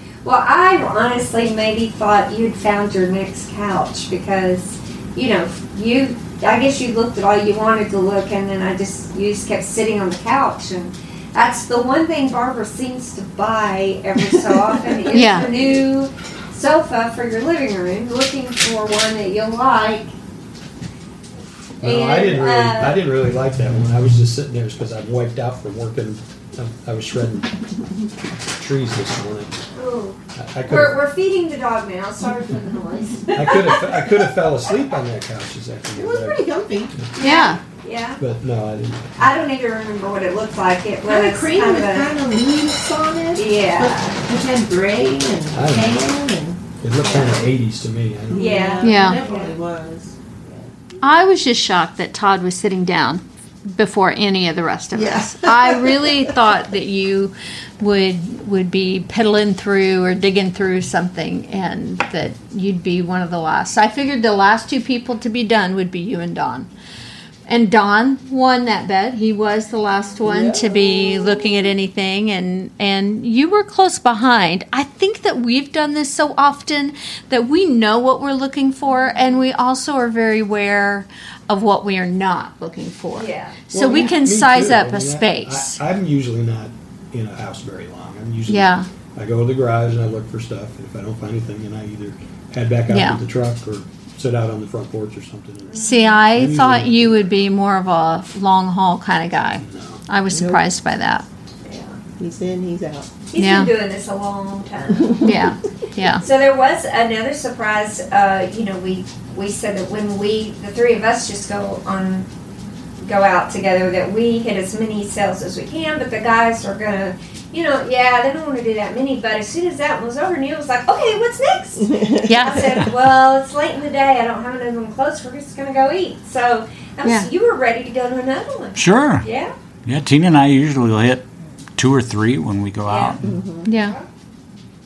Well, I honestly maybe thought you'd found your next couch because, you know, you, I guess you looked at all you wanted to look and then I just, you just kept sitting on the couch and that's the one thing Barbara seems to buy every so often is Yeah. a new sofa for your living room, looking for one that you'll like. No, I didn't really. And, uh, I didn't really like that one. I was just sitting there because I'm wiped out from working. I, I was shredding trees this morning. ooh. I We're, could. we're feeding the dog now. Sorry for the noise. I could have. I could have fell asleep on that couch this It was afternoon. pretty comfy. Yeah. Yeah. But no, I didn't. I don't even remember what it looked like. It was Kind of cream kind with of a- kind of leaves on it. Yeah. It had gray and I don't tan and. It looked kind of 80s to me. I don't know. Yeah. Yeah. It definitely was. I was just shocked that Todd was sitting down before any of the rest of Yeah. us. I really thought that you would would be peddling through or digging through something and that you'd be one of the last. I figured the last two people to be done would be you and Don. And Don won that bet. He was the last one to be looking at anything and and you were close behind. I think that we've done this so often that we know what we're looking for and we also are very aware of what we are not looking for. Yeah. So Well, we yeah, can me size too. up I a mean, I- space. I, am usually not in a house very long. I'm usually. Yeah. I go to the garage and I look for stuff. And if I don't find anything, then I either head back out Yeah. to the truck or sit out on the front porch or something. See, I Usually- thought you would be more of a long haul kind of guy. No. I was Nope. surprised by that. He's in, he's out. He's Yeah. been doing this a long time. Yeah. Yeah. so there was another surprise. Uh, you know, we we said that when we the three of us just go on go out together that we hit as many sales as we can, but the guys are gonna you know, yeah, they don't want to do that many, but as soon as that one was over, Neil was like, Okay, what's next? I Yeah. said, Well, it's late in the day, I don't have enough of them closed, we're just gonna go eat. So I was, Yeah. you were ready to go to another one. Sure. Yeah. Yeah, Tina and I usually will hit two or three when we go out. Yeah.